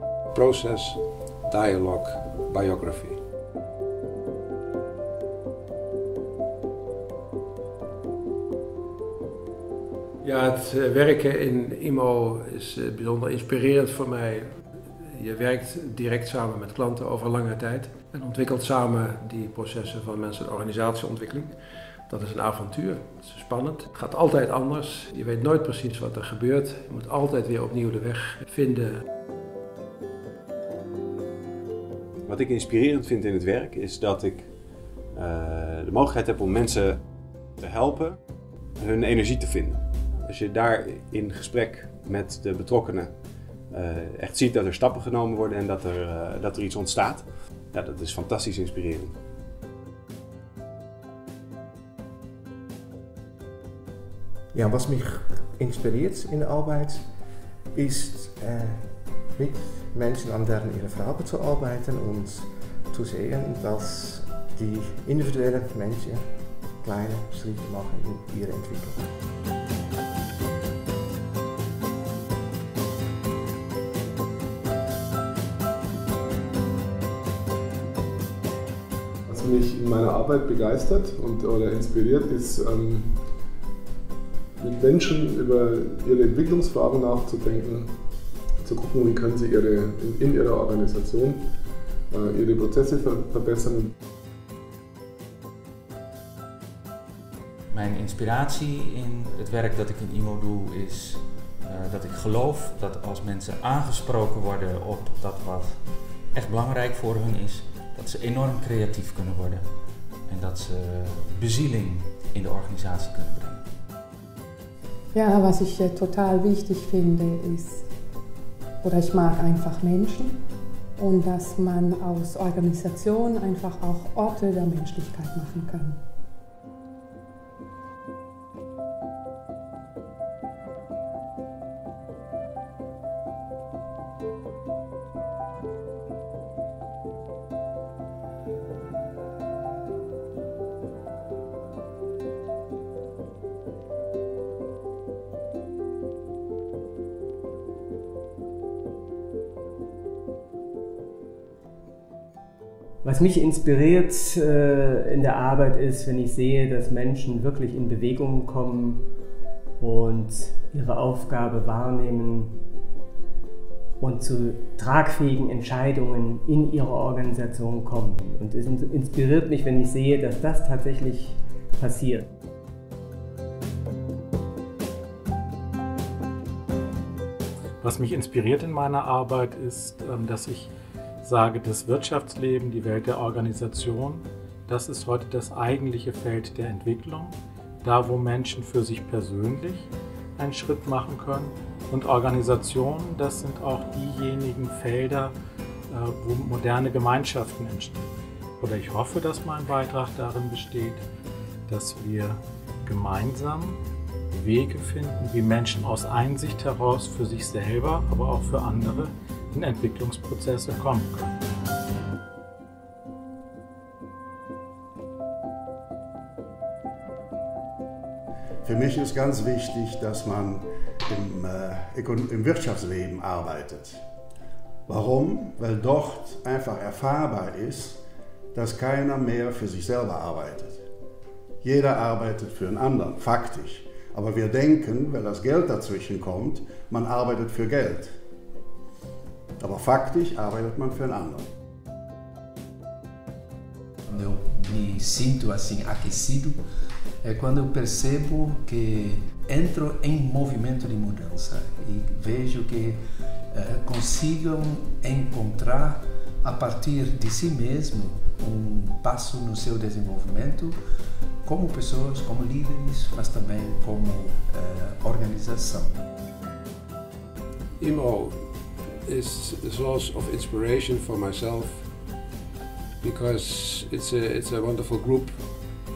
process, dialogue, biography. Ja, het eh, werken in IMO is eh, bijzonder inspirerend voor mij. Je werkt direct samen met klanten over lange tijd en ontwikkelt samen die processen van mensen- en organisatieontwikkeling. Dat is een avontuur. Het is spannend. Het gaat altijd anders. Je weet nooit precies wat er gebeurt. Je moet altijd weer opnieuw de weg vinden. Wat ik inspirerend vind in het werk is dat ik uh, de mogelijkheid heb om mensen te helpen hun energie te vinden. Als je daar in gesprek met de betrokkenen echt ziet dat er stappen genomen worden en dat er, uh, dat er iets ontstaat, ja, dat is fantastisch inspirerend. Ja, was mich inspiriert in der Arbeit, ist äh, mit Menschen an deren ihre Farbe zu arbeiten und zu sehen, dass die individuellen Menschen kleine Schritte machen in Entwicklung. Was mich in meiner Arbeit begeistert und, oder inspiriert, ist ähm, mit Menschen über ihre Entwicklungsfragen nachzudenken, zu gucken, wie können sie ihre, in, in ihrer Organisation äh, ihre Prozesse ver verbessern. Mijn inspiratie in het werk dat ik in IMO doe is uh, dat ik geloof dat als mensen aangesproken worden op dat wat echt belangrijk voor hun is, dat ze enorm creatief kunnen worden en dat ze bezieling in de organisatie kunnen brengen. Ja, was ich äh, total wichtig finde, ist, oder ich mag einfach Menschen und dass man aus Organisationen einfach auch Orte der Menschlichkeit machen kann. Was mich inspiriert äh, in der Arbeit ist, wenn ich sehe, dass Menschen wirklich in Bewegung kommen und ihre Aufgabe wahrnehmen und zu tragfähigen Entscheidungen in ihrer Organisation kommen. Und es inspiriert mich, wenn ich sehe, dass das tatsächlich passiert. Was mich inspiriert in meiner Arbeit ist, ähm, dass ich sage, das Wirtschaftsleben, die Welt der Organisation, das ist heute das eigentliche Feld der Entwicklung, da wo Menschen für sich persönlich einen Schritt machen können. Und Organisationen, das sind auch diejenigen Felder, äh, wo moderne Gemeinschaften entstehen. Oder ich hoffe, dass mein Beitrag darin besteht, dass wir gemeinsam Wege finden, wie Menschen aus Einsicht heraus für sich selber, aber auch für andere in Entwicklungsprozesse kommen können. Für mich ist ganz wichtig, dass man im, äh, im Wirtschaftsleben arbeitet. Warum? Weil dort einfach erfahrbar ist, dass keiner mehr für sich selber arbeitet. Jeder arbeitet für einen anderen, faktisch. Aber wir denken, weil das Geld dazwischen kommt, man arbeitet für Geld. Aber faktisch arbeitet man für einen anderen. Quando eu me sinto assim aquecido é quando eu percebo que entro em movimento de mudança e vejo que eh, consigam encontrar a partir de si mesmo um passo no seu desenvolvimento como pessoas, como líderes, mas também como eh, organização. IMO is a source of inspiration for myself because it's a, it's a wonderful group